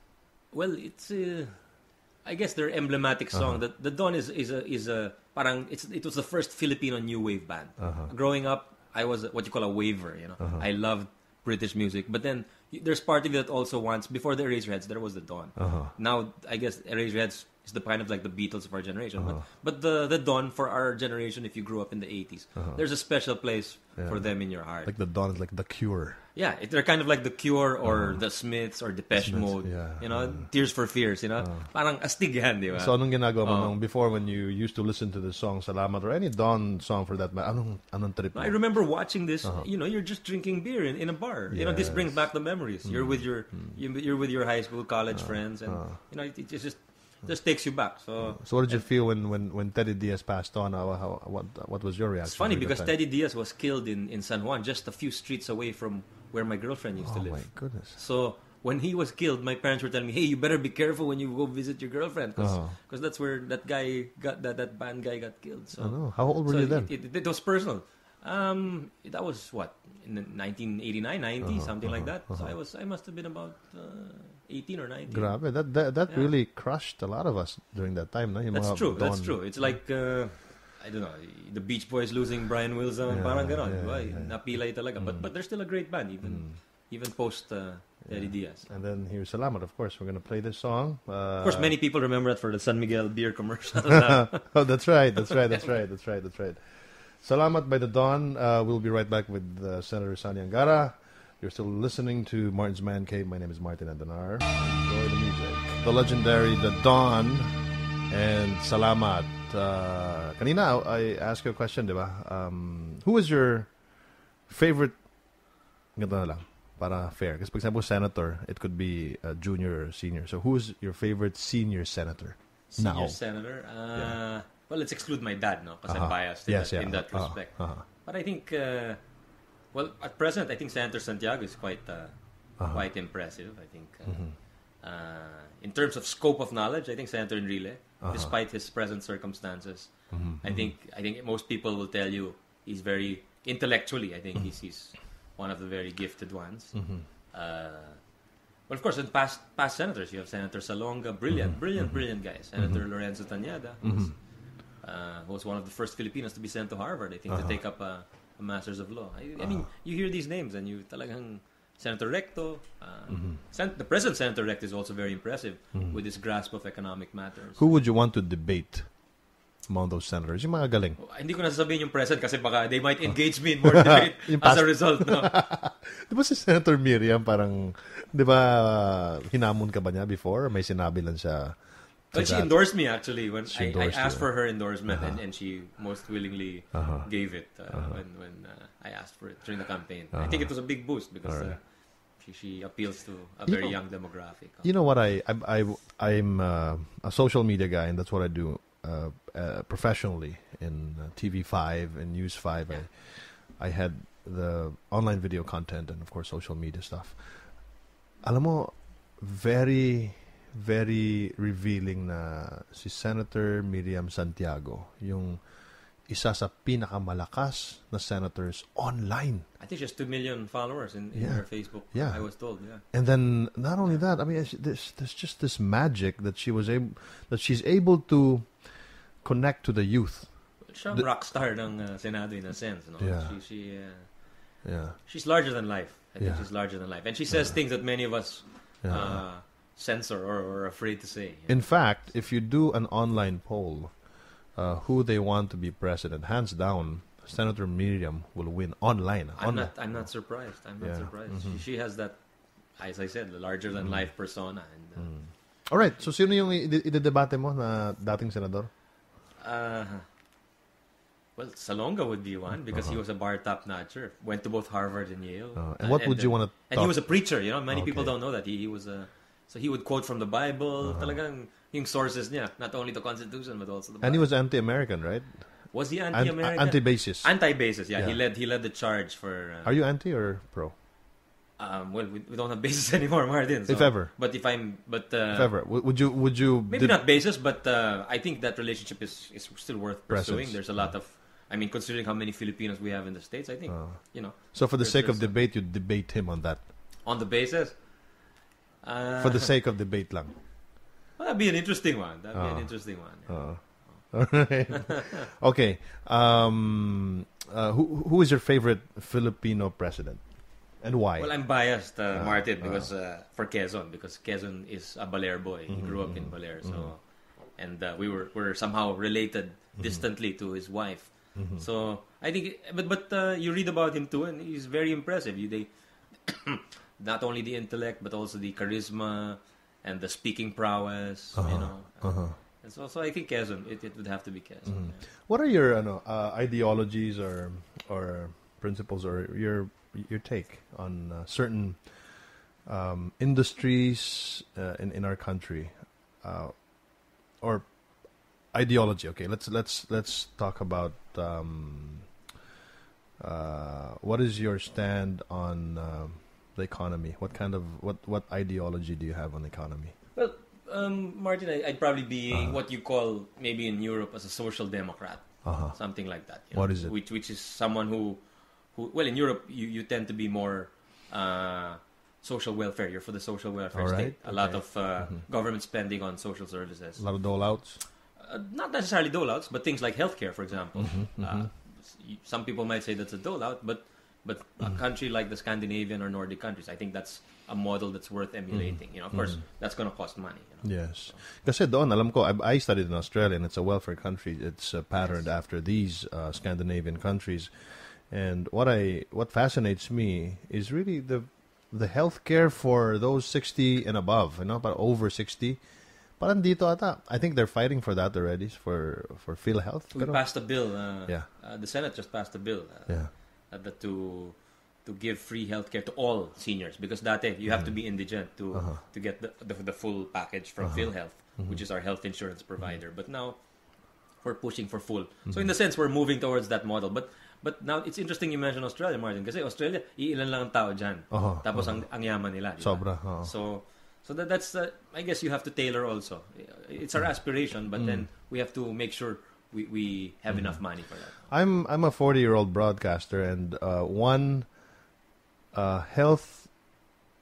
well, it's uh, I guess their emblematic song. Uh-huh. The, the Dawn is is a is a parang it's it was the first Filipino new wave band. Uh-huh. Growing up, I was what you call a waver. You know, I loved British music, but then there's part of it that also wants before the Eraserheads there was the Dawn. Uh-huh. Now I guess Eraserheads is the kind of like the Beatles of our generation, Uh-huh. but but the the Dawn for our generation, if you grew up in the 80s, there's a special place Uh-huh. Yeah. for them in your heart. Like the Dawn is like the cure. Yeah, it, they're kind of like the Cure or the Smiths or Depeche Uh-huh. Mode. Yeah. You know, Tears for Fears. You know, parang astig yan, di ba? So, anong ginagawa mo Oh. nung before when you used to listen to the song Salamat or any Dawn song for that matter? Anong, anong trip? I remember watching this. You know, you're just drinking beer in, in a bar. You know, this Uh-huh. Yes. Mm. brings back the memories. You're with your you- you're with your high school, college Uh, friends, and you know, it, it's just just takes you back. So So what did you feel when, when, when Teddy Diaz passed on? How, how, what what was your reaction? it's funny because? Teddy Diaz was killed in, in San Juan, just a few streets away from where my girlfriend used Oh to live. Oh my goodness. So when he was killed, my parents were telling me, "Hey, you better be careful when you go visit your girlfriend, because Uh-huh. that's where that guy got that that band guy got killed." So I know. How old were so you then? It, it, it was personal. Um, that was what in 1989, 90, Uh-huh, something like that. So I was I must have been about uh, 18 or 19. Grabe. That that, that Yeah. really crushed a lot of us during that time. No? That's true. That's true. It's like uh, I don't know, the Beach Boys losing Brian Wilson, Yeah, parang ganon, yeah, yeah. Napilay talaga. But but they're still a great band even even post uh, Teddy Diaz. And then here's Salamat, of course. We're going to play this song. Uh, Of course, many people remember it for the San Miguel beer commercial. oh, that's right. That's right. That's right. That's right. That's right. Salamat by the Dawn. Uh, we'll be right back with uh, Senator Sonny Angara. You're still listening to Martin's Man Cave. My name is Martin Andanar. Enjoy the music. The legendary The Dawn and Salamat. Uh, kanina, I asked you a question, di ba? Um, who was your favorite ganito na lang, para fair. Kasi pag sabi mo senator, it could be a junior or senior. So who's your favorite senior senator? Senior now. senator. Uh, Well, let's exclude my dad, no, because Uh-huh. I'm biased in, Yes, that, yeah. in that Uh-huh. respect. Uh-huh. But I think, uh, well, at present, I think Senator Santiago is quite uh, Uh-huh. quite impressive. I think, uh, Mm-hmm. uh, in terms of scope of knowledge, I think Senator Enrile, Uh-huh. despite his present circumstances, Mm-hmm. I think I think most people will tell you he's very intellectually. I think Mm-hmm. he's, he's one of the very gifted ones. Uh, well, of course, in past past senators, you have Senator Salonga, brilliant, brilliant, brilliant guy. Senator Lorenzo Tañada, who was, uh, who was one of the first Filipinos to be sent to Harvard, I think, to take up a, a Master's of Law. I, I mean, you hear these names and you talagang Senator Recto, uh, Sen- the present Senator Recto is also very impressive with his grasp of economic matters. Who would you want to debate among those senators? Yung mga galing. Oh, Hindi ko nasasabihin yung present kasi baka they might engage me in more debate Yung as a result. No? Di ba si Senator Miriam parang, di ba, hinamon ka ba niya before? May sinabi lang siya. To But she that? endorsed me actually when I, I asked you. for her endorsement and, and she most willingly Uh-huh. gave it uh, when when uh, I asked for it during the campaign. I think it was a big boost because Alright. uh, she, she appeals to a You very know- young demographic. You know what? I, I, I, I'm uh, a social media guy, and that's what I do uh, uh, professionally in uh, TV5 and News5. I, I had the online video content and, of course, social media stuff. Alam mo, very, very revealing na si Senator Miriam Santiago, yung isa sa pinakamalakas na senators online. I think she has two million followers in, in Yeah. her Facebook. Yeah. I was told. Yeah. And then not only that, I mean, there's there's just this magic that she was able that she's able to connect to the youth. Ang The- rock star ng uh, Senado in a sense. No? Yeah. She, she, uh, Yeah, she's larger than life. I think Yeah. she's larger than life. And she says things that many of us Yeah. uh, censor or, or afraid to say. In fact, if you do an online poll, uh, who they want to be president, hands down, Senator Miriam will win online. I'm Online. not. I'm not surprised. I'm not Yeah. surprised. She, she has that, as I said, the larger than life persona. And uh, All right. So sino yung i- idedebate mo na dating senador? uh, well, Salonga would be one because he was a bar top notcher. Went to both Harvard and Yale. Uh-huh. and what would you wanna And he was a preacher. You know, many people don't know that he, he was a. So he would quote from the Bible. Talagang yung sources niya, not only the Constitution but also the. Bible. And he was anti-American, right? was he anti-American? anti-basis. Anti-basis. Yeah, he led. He led the charge for. Uh, Are you anti or pro? Um, well, we, we don't have basis anymore, Martin. So, If ever. But if I'm, but uh, If ever, would you would you maybe not basis, but uh, I think that relationship is is still worth pursuing. Presence. There's a lot of, I mean, considering how many Filipinos we have in the states, I think you know So for the sake of debate, you debate him on that. on the basis. Uh, For the sake of debate lang. well, that'd be an interesting one. That'd be an interesting one. Uh, Alright. okay. Um, uh, who who is your favorite Filipino president, and why? Well, I'm biased, uh, Ah, Martin, because uh, for Quezon, because Quezon is a Baler boy. He grew up in Mm-hmm. Baler, so and uh, we were were somehow related Mm-hmm. distantly to his wife. So I think, but but uh, you read about him too, and he's very impressive. You they not only the intellect, but also the charisma and the speaking prowess. You know, uh-huh. and so so I think Quezon. It, it would have to be Quezon. yeah. What are your ano, uh, ideologies or or principles or your your take on uh, certain um, industries uh, in in our country? Uh, or ideology. Okay, let's let's let's talk about um, uh, what is your stand on um the economy? What kind of what what ideology do you have on the economy? Well, um, Martin, I, would probably be uh-huh. what you call maybe in Europe as a social democrat, uh-huh. something like that. What know, is it? Which which is someone who, who well in Europe you, you tend to be more. Uh, social welfare. You're for the social welfare state. A okay. lot of uh, mm-hmm. government spending on social services. A lot of dole outs. Uh, not necessarily dole outs, but things like healthcare, for example. Mm-hmm, mm-hmm. Uh, some people might say that's a dole out, but but a mm-hmm. country like the Scandinavian or Nordic countries, I think that's a model that's worth emulating. You know, of course, that's going to cost money. You know? Yes. Kasi doon, alam ko, I, I studied in Australia and it's a welfare country. It's uh, patterned yes. after these uh, Scandinavian countries. And what I what fascinates me is really the the health care for those 60 and above, you know, but over 60. Parang dito ata. I think they're fighting for that already, for for PhilHealth. We Pero, passed a bill. Uh, yeah. Uh, the Senate just passed a bill. Uh, yeah. Uh, to to give free health care to all seniors because that you have to be indigent to uh-huh. to get the, the, the full package from uh-huh. PhilHealth, mm-hmm. which is our health insurance provider. Mm-hmm. But now we're pushing for full. Mm-hmm. So in the sense we're moving towards that model. But But now, it's interesting you mention Australia, Martin, kasi Australia, iilan lang ang tao dyan. Uh-huh, Tapos uh-huh. ang, ang yaman nila. Diba? Sobra. Uh-huh. So, so that, that's, uh, I guess you have to tailor also. It's our aspiration, but then we have to make sure we, we have enough money for that. I'm I'm a 40 year old broadcaster, and uh, one uh, health